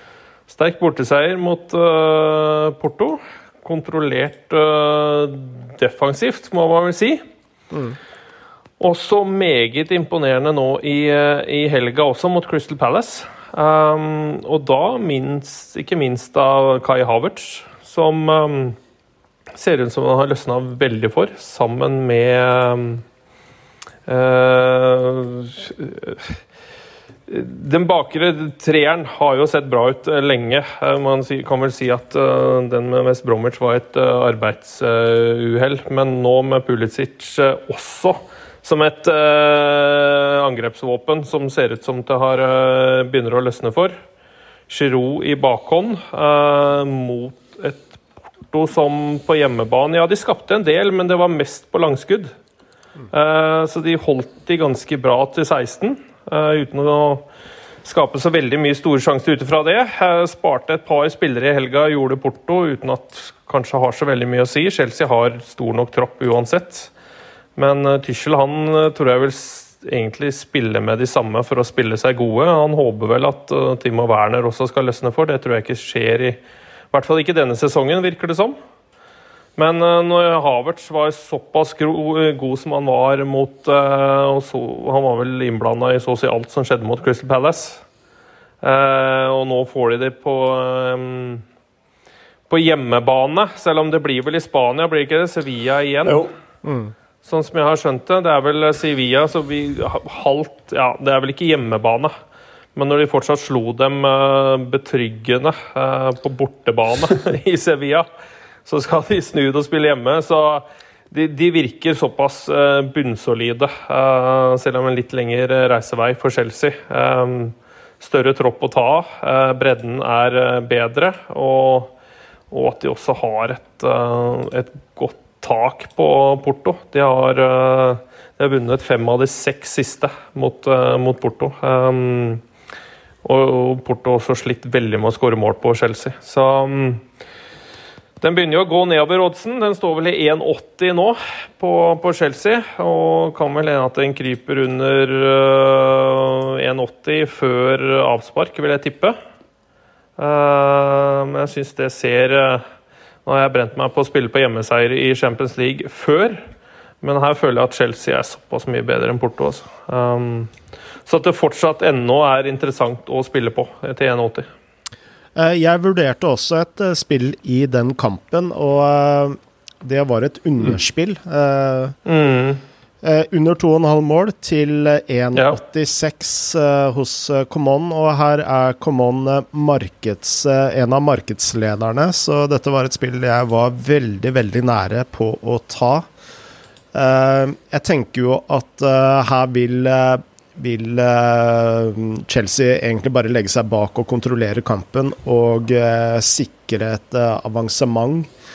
Sterk borteseier mot Porto. Kontrollert defensivt, må man vel si. Mm. Også meget imponerende nå i, i, helga også, mot Crystal Palace. Um, og da minst, ikke minst av Kai Havertz, som um, ser ut som han har løsna veldig for, sammen med uh, den bakre treeren har jo sett bra ut eh, lenge. Man kan vel si at den med West Bromwich var et uh, arbeidsuhell. Men nå med Pulisic også som et angrepsvåpen som ser ut som det har, begynner å løsne for. Giroud i bakhånd mot et Porto som på hjemmebane. Ja, de skapte en del, men det var mest på langskudd. Uh, så de holdt de ganske bra til 16, uh, eh, uten å skape så veldig mye store sjanser ut ifra det. Uh, sparte et par spillere i helga, gjorde Porto uten at kanskje har så veldig mye å si. Chelsea har stor nok tropp uansett. Men Tyssel, Tyschel han tror jeg vil egentlig spille med de samme for å spille seg gode. Han håper vel at Timo Werner også skal løsne for. Det tror jeg ikke skjer i i hvert fall ikke denne sesongen, virker det som. Men når Havertz var såpass eh, god som han var mot og så, Han var vel innblanda i så å si alt som skjedde mot Crystal Palace. Og nå får de det på på hjemmebane, selv om det blir vel i Spania, blir det ikke det? Sevilla igjen? Jo. Mm. Sånn som jeg har skjønt det. Det er vel Sevilla, så vi halvt Ja, det er vel ikke hjemmebane. Men når de fortsatt slo dem eh, betryggende eh, på bortebane i Sevilla, så skal de snu det og spille hjemme. Så de, de virker såpass eh, bunnsolide, selv om en litt lengre reisevei for Chelsea. Større tropp å ta av. Bredden er bedre. Og, og, at de også har et, et godt tak på Porto. De har, de har vunnet fem av de seks siste mot, mot Porto. Um, og Porto også slitt veldig med å skåre mål på Chelsea. Så um, den begynner jo å gå nedover oddsen. Den står vel i 1,80 nå på, på, Chelsea. Og kan vel hende at den kryper under uh, 1,80 før avspark, vil jeg tippe. Uh, men jeg syns det ser uh, Nå har jeg brent meg på å spille på hjemmeseier i Champions League før. Men her føler jeg at Chelsea er såpass mye bedre enn Porto. Altså. Um, så at det fortsatt ennå er interessant å spille på til 1,80. Eh, jeg vurderte også et eh, spill i den kampen, og eh, det var et underspill. Mm. Under 2,5 mål til 1,86 ja. hos Common, og her er Common markeds, en av markedslederne, så dette var et spill jeg var veldig, veldig nære på å ta. Jeg tenker jo at her vil vil Chelsea egentlig bare legge seg bak og kontrollere kampen og sikre et avansement.